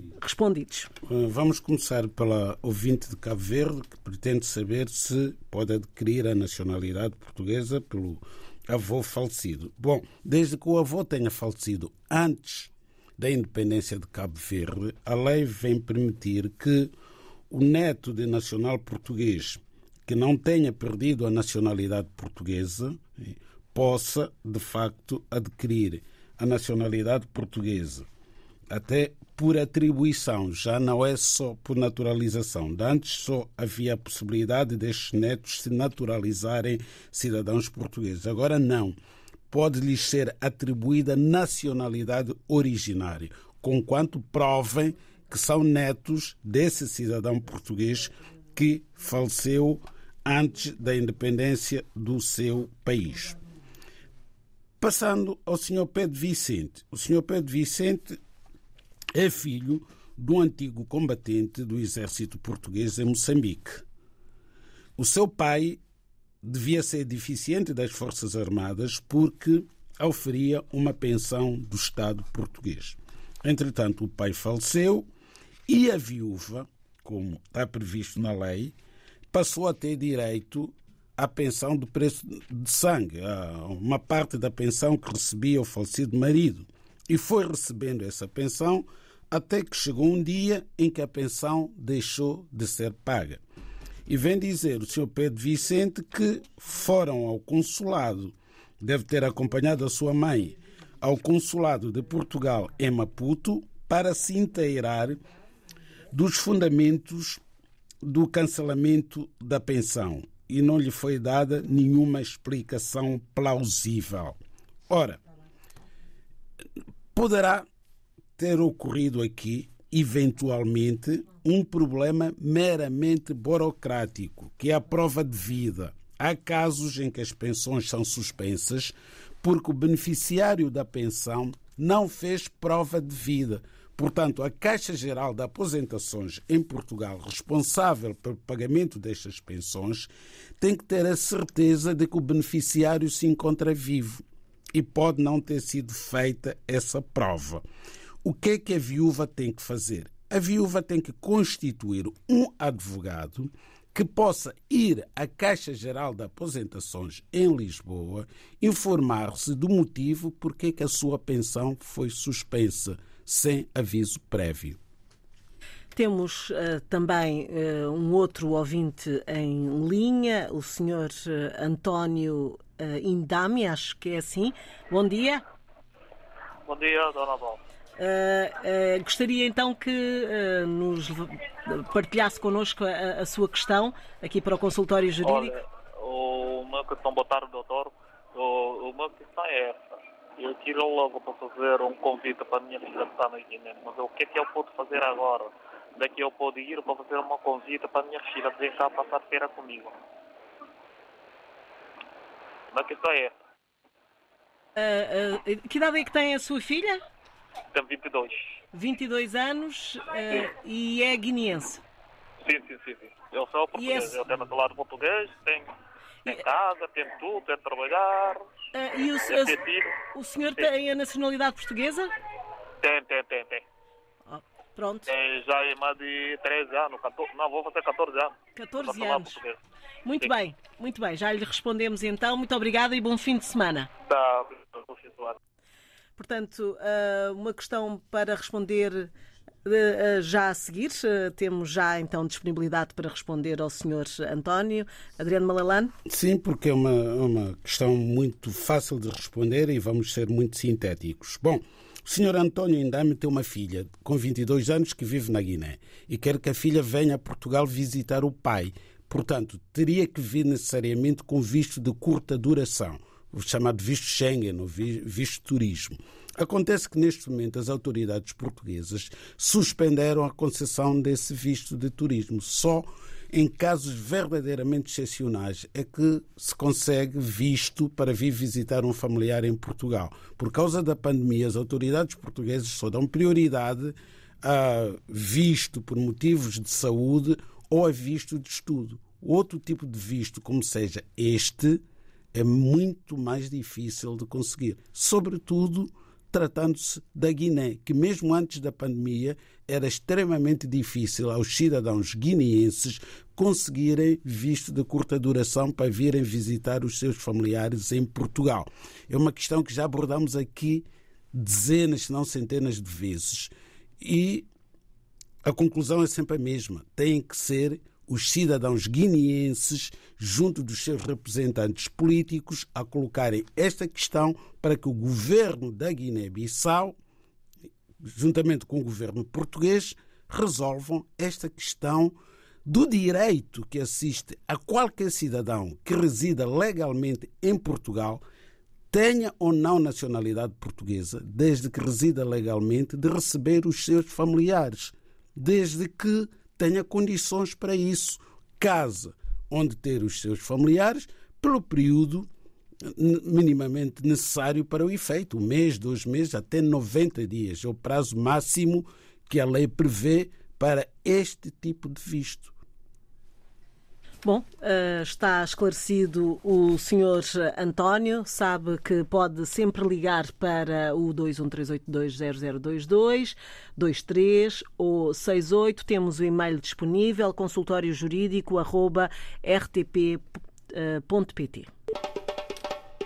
respondidos. Eh, vamos começar pela ouvinte de Cabo Verde, que pretende saber se pode adquirir a nacionalidade portuguesa pelo avô falecido. Bom, desde que o avô tenha falecido antes da independência de Cabo Verde, a lei vem permitir que o neto de nacional português que não tenha perdido a nacionalidade portuguesa possa, de facto, adquirir a nacionalidade portuguesa até por atribuição, já não é só por naturalização. Antes só havia a possibilidade destes netos se naturalizarem cidadãos portugueses. Agora não. Pode-lhes ser atribuída nacionalidade originária, conquanto provem que são netos desse cidadão português que faleceu antes da independência do seu país. Passando ao Sr. Pedro Vicente. O Sr. Pedro Vicente é filho do antigo combatente do exército português em Moçambique. O seu pai devia ser deficiente das Forças Armadas porque oferia uma pensão do Estado português. Entretanto, o pai faleceu e a viúva, como está previsto na lei, passou a ter direito à pensão do preço de sangue, uma parte da pensão que recebia o falecido marido e foi recebendo essa pensão até que chegou um dia em que a pensão deixou de ser paga. E vem dizer o Sr. Pedro Vicente que foram ao consulado, deve ter acompanhado a sua mãe, ao consulado de Portugal em Maputo para se inteirar dos fundamentos do cancelamento da pensão e não lhe foi dada nenhuma explicação plausível. Ora, poderá ter ocorrido aqui, eventualmente, um problema meramente burocrático, que é a prova de vida. Há casos em que as pensões são suspensas porque o beneficiário da pensão não fez prova de vida. Portanto, a Caixa Geral de Aposentações em Portugal, responsável pelo pagamento destas pensões, tem que ter a certeza de que o beneficiário se encontra vivo e pode não ter sido feita essa prova. O que é que a viúva tem que fazer? A viúva tem que constituir um advogado que possa ir à Caixa Geral de Aposentações em Lisboa informar-se do motivo por que a sua pensão foi suspensa sem aviso prévio. Temos uh, também uh, um outro ouvinte em linha, o senhor uh, Indami, acho que é assim. Bom dia. Bom dia, dona Bom. Uh, uh, gostaria então que nos partilhasse connosco a, a, sua questão aqui para o consultório jurídico. Olha, o meu questão, boa tarde, doutor. O, o meu questão é essa. Eu tiro logo para fazer um convite para a minha filha que está na Guiné, mas o que é que eu posso fazer agora? daqui eu posso ir para fazer uma convite para minha filha vir cá passar feira comigo. A questão é essa. Ah, ah, que idade é que tem a sua filha? Tem 22. 22 anos ah, e é guineense. Sim, sim, sim. sim. Eu sou português, esse- eu tenho do lado português, tenho, tenho E- casa, tenho tudo, tenho trabalhar, Ah, e o, filho. o senhor tem a nacionalidade portuguesa? Tem, tem, tem, tem. Pronto, Tem já é mais de 13 anos, 14, não, vou fazer 14 anos. 14 Para falar anos. Muito Sim. bem, muito bem. Já lhe respondemos então. Muito obrigada e bom fim de semana. Tá, vou situar. Portanto, ah, uma questão para responder ah, ah, já a seguir. Temos já então disponibilidade para responder ao Sr. António. Adriano Malalane. Sim, porque é uma, uma questão muito fácil de responder e vamos ser muito sintéticos. Bom, o senhor António Indame tem uma filha com 22 anos que vive na Guiné e quer que a filha venha a Portugal visitar o pai. Portanto, teria que vir necessariamente com visto de curta duração, o chamado visto Schengen, ou vi- visto turismo. Acontece que neste momento as autoridades portuguesas suspenderam a concessão desse visto de turismo. Só em casos verdadeiramente excepcionais é que se consegue visto para vir visitar um familiar em Portugal. Por causa da pandemia, as autoridades portuguesas só dão prioridade a visto por motivos de saúde ou a visto de estudo. Outro tipo de visto, como seja este, é muito mais difícil de conseguir. Sobretudo tratando-se da Guiné, que mesmo antes da pandemia era extremamente difícil aos cidadãos guineenses conseguirem visto de curta duração para virem visitar os seus familiares em Portugal. É uma questão que já abordamos aqui dezenas, se não centenas de vezes. E a conclusão é sempre a mesma. Têm que ser os cidadãos guineenses, junto dos seus representantes políticos, a colocarem esta questão para que o governo da Guiné-Bissau, juntamente com o governo português, resolvam esta questão do direito que assiste a qualquer cidadão que resida legalmente em Portugal, tenha ou não nacionalidade portuguesa, desde que resida legalmente, de receber os seus familiares, desde que tenha condições para isso, casa onde ter os seus familiares, pelo período minimamente necessário para o efeito, um mês, dois meses, até 90 dias, é o prazo máximo que a lei prevê para este tipo de visto. Bom, eh, está esclarecido o Sr. António, sabe que pode sempre ligar para o 213820022, 23 ou 68. Temos o e-mail disponível, consultóriojurídico.rtp.pt.